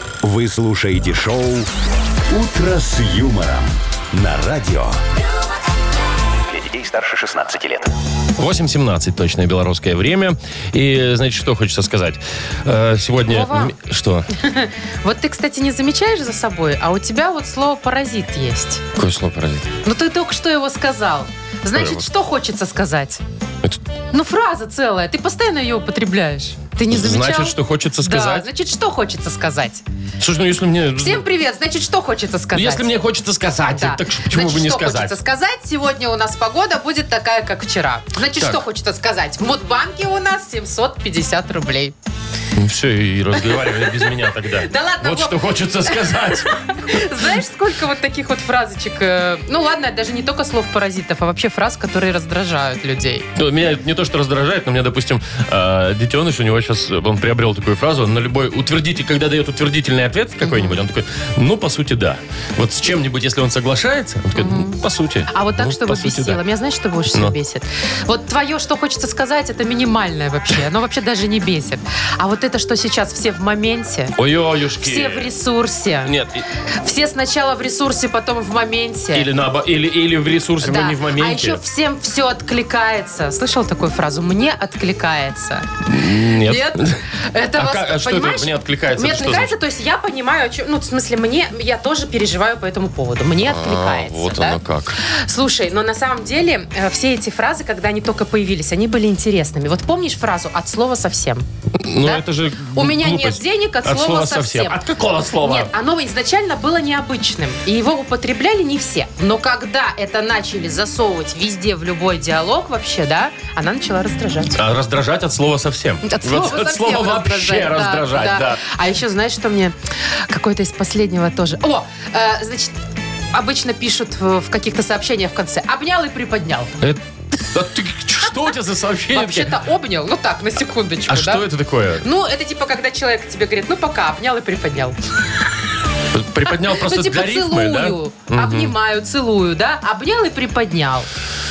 Вы слушаете шоу «Утро с юмором» на радио. Для детей старше 16 лет. 8.17 точное белорусское время. И, знаете, что хочется сказать? Э, Сегодня... Вова. м, Что? Вот ты, кстати, не замечаешь за собой, а у тебя вот слово «паразит» есть. Какое слово паразит? Ну ты только что его сказал. Что его? Значит, что хочется сказать? Это- Ну, фраза целая. Ты постоянно ее употребляешь. Ты не замечал? Значит, что хочется Да, сказать? значит, что хочется сказать? Слушай, ну если мне... ну, Всем привет, значит, что хочется сказать? Если мне хочется сказать, Да. А так что- почему Значит, бы не что сказать? хочется сказать? Сегодня у нас погода будет такая, как вчера. Значит, Так. что хочется сказать? В Мудбанке у нас 750 рублей. Все, Ну, и разговаривай без меня тогда. Да ладно, Вот Вов. что хочется сказать. Знаешь, сколько вот таких вот фразочек? э, Ну ладно, даже не только слов паразитов, а вообще фраз, которые раздражают людей. Ну, Меня это не то, что раздражает, но меня, допустим, э, детеныш, у него сейчас, он приобрел такую фразу, он на любой утвердитель, когда дает утвердительный ответ какой-нибудь, он такой, ну, по сути, да. Вот с чем-нибудь, если он соглашается, он такой, ну, по сути. А вот так, Ну, по чтобы сути, бесило. да. Меня знаешь, что больше всего Ну. бесит? Вот твое, что хочется сказать, это минимальное вообще. Оно вообще даже не бесит. А вот это, что сейчас все в моменте, Ой-ой-юшки. все в ресурсе. Нет, и- Все сначала в ресурсе, потом в моменте. или, наобо- или, или в ресурсе, Да. но не в А моменте. еще всем все откликается. Слышал такую фразу? Мне откликается. Нет. Это А вас- как- а что это понимаешь? «мне откликается»? Мне Это что откликается, то есть я понимаю, о чём- ну, в смысле, мне, я тоже переживаю по этому поводу. Мне А, откликается. вот да? оно как. Слушай, но на самом деле э, все эти фразы, когда они только появились, они были интересными. Вот помнишь фразу «от слова совсем»? Ну, Да? это же У меня нет глупость. денег, от слова совсем. От какого слова? Нет, а- оно изначально было необычным, и его употребляли не все. Но когда это начали засовывать везде в любой диалог вообще, да, она начала раздражать. А, раздражать от слова совсем. От слова, Вот от совсем слова вообще да, раздражать, да. А еще знаешь, что мне какой-то из последнего тоже. О, э, значит, обычно пишут в, в каких-то сообщениях в конце «обнял и приподнял». Это- Да ты- что у тебя за сообщение? такие? Вообще-то обнял, ну так, на секундочку, А да? что это такое? Ну, это типа, когда человек тебе говорит, ну пока, обнял и приподнял. Приподнял просто ну, типа, для рифмы, да? целую, обнимаю, целую, да? Обнял и приподнял.